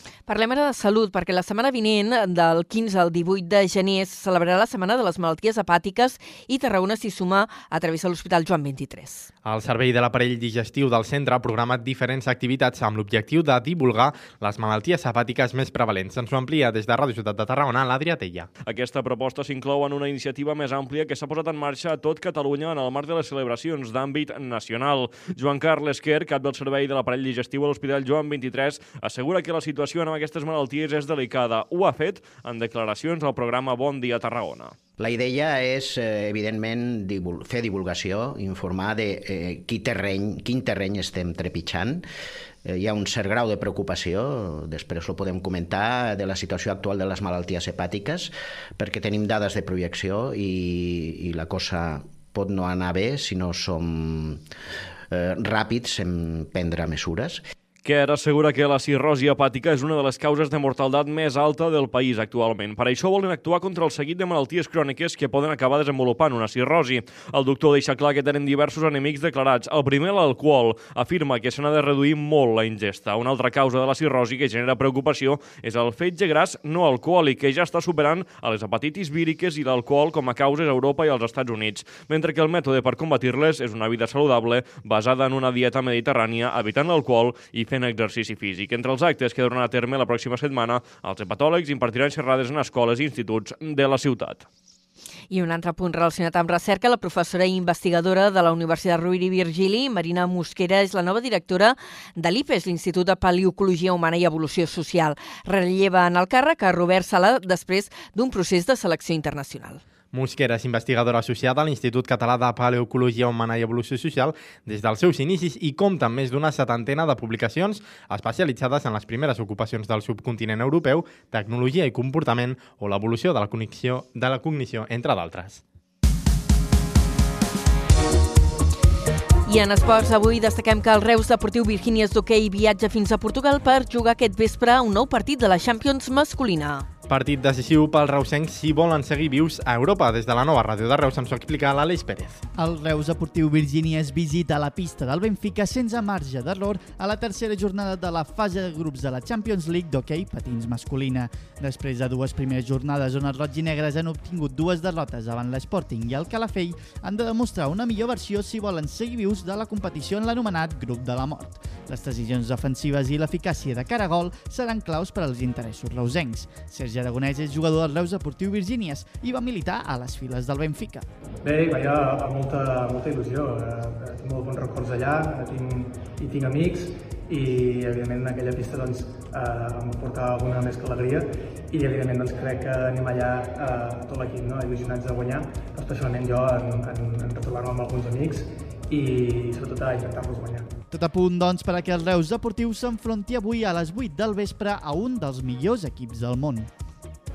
Parlem ara de salut, perquè la setmana vinent, del 15 al 18 de gener, es celebrarà la Setmana de les Malalties Hepàtiques i Tarragona s'hi suma a través de l'Hospital Joan 23. El Servei de l'Aparell Digestiu del centre ha programat diferents activitats amb l'objectiu de divulgar les malalties hepàtiques més prevalents. Ens ho amplia des de Ràdio Ciutat de Tarragona, l'Adrià Tella. Aquesta proposta s'inclou en una iniciativa més àmplia que s'ha posat en marxa a tot Catalunya en el marc de les celebracions d'àmbit nacional. Joan Carles Quer, cap del Servei de l'Aparell Digestiu a l'Hospital Joan 23, assegura que la situació aquestes malalties és delicada. Ho ha fet en declaracions al programa Bon Dia Tarragona. La idea és, eh, evidentment, divul fer divulgació, informar de eh, qui terreny, quin terreny estem trepitjant. Eh, hi ha un cert grau de preocupació, després ho podem comentar, de la situació actual de les malalties hepàtiques, perquè tenim dades de projecció i, i la cosa pot no anar bé si no som eh, ràpids en prendre mesures. Kerr assegura que la cirrosi hepàtica és una de les causes de mortaldat més alta del país actualment. Per això volen actuar contra el seguit de malalties cròniques que poden acabar desenvolupant una cirrosi. El doctor deixa clar que tenen diversos enemics declarats. El primer, l'alcohol. Afirma que se n'ha de reduir molt la ingesta. Una altra causa de la cirrosi que genera preocupació és el fetge gras no alcohòlic, que ja està superant a les hepatitis víriques i l'alcohol com a causes a Europa i als Estats Units, mentre que el mètode per combatir-les és una vida saludable basada en una dieta mediterrània, evitant l'alcohol i fent exercici físic. Entre els actes que duran a terme la pròxima setmana, els hepatòlegs impartiran xerrades en escoles i instituts de la ciutat. I un altre punt relacionat amb recerca, la professora i investigadora de la Universitat Rovira i Virgili, Marina Mosquera, és la nova directora de l'IPES, l'Institut de Paleocologia Humana i Evolució Social. Relleva en el càrrec a Robert Sala després d'un procés de selecció internacional. Mosquera és investigadora associada a l'Institut Català de Paleocologia Humana i Evolució Social des dels seus inicis i compta amb més d'una setantena de publicacions especialitzades en les primeres ocupacions del subcontinent europeu, tecnologia i comportament o l'evolució de la cognició, de la cognició entre d'altres. I en esports, avui destaquem que el Reus Deportiu Virgínies d'Hockey viatja fins a Portugal per jugar aquest vespre un nou partit de la Champions masculina. Partit decisiu pels reusencs si volen seguir vius a Europa. Des de la nova ràdio de Reus ens ho explica l'Aleix Pérez. El Reus Deportiu Virgínia es visita la pista del Benfica sense marge d'error a la tercera jornada de la fase de grups de la Champions League d'hoquei patins masculina. Després de dues primeres jornades on els roig i negres han obtingut dues derrotes davant l'Sporting i el Calafell, han de demostrar una millor versió si volen seguir vius de la competició en l'anomenat grup de la mort. Les decisions defensives i l'eficàcia de cara a gol seran claus per als interessos reusencs. Sergi Sergi Aragonès és jugador del Reus Deportiu Virgínies i va militar a les files del Benfica. Bé, vaja, amb molta, molta il·lusió. Eh, tinc molt bons records allà, tinc, i tinc amics, i evidentment en aquella pista doncs, eh, em porta alguna més que alegria i evidentment doncs, crec que anem allà eh, tot l'equip no? il·lusionats de guanyar, especialment jo en, en, en retrobar-me amb alguns amics i sobretot a intentar-los guanyar. Tot a punt, doncs, per a que el Reus Deportiu s'enfronti avui a les 8 del vespre a un dels millors equips del món.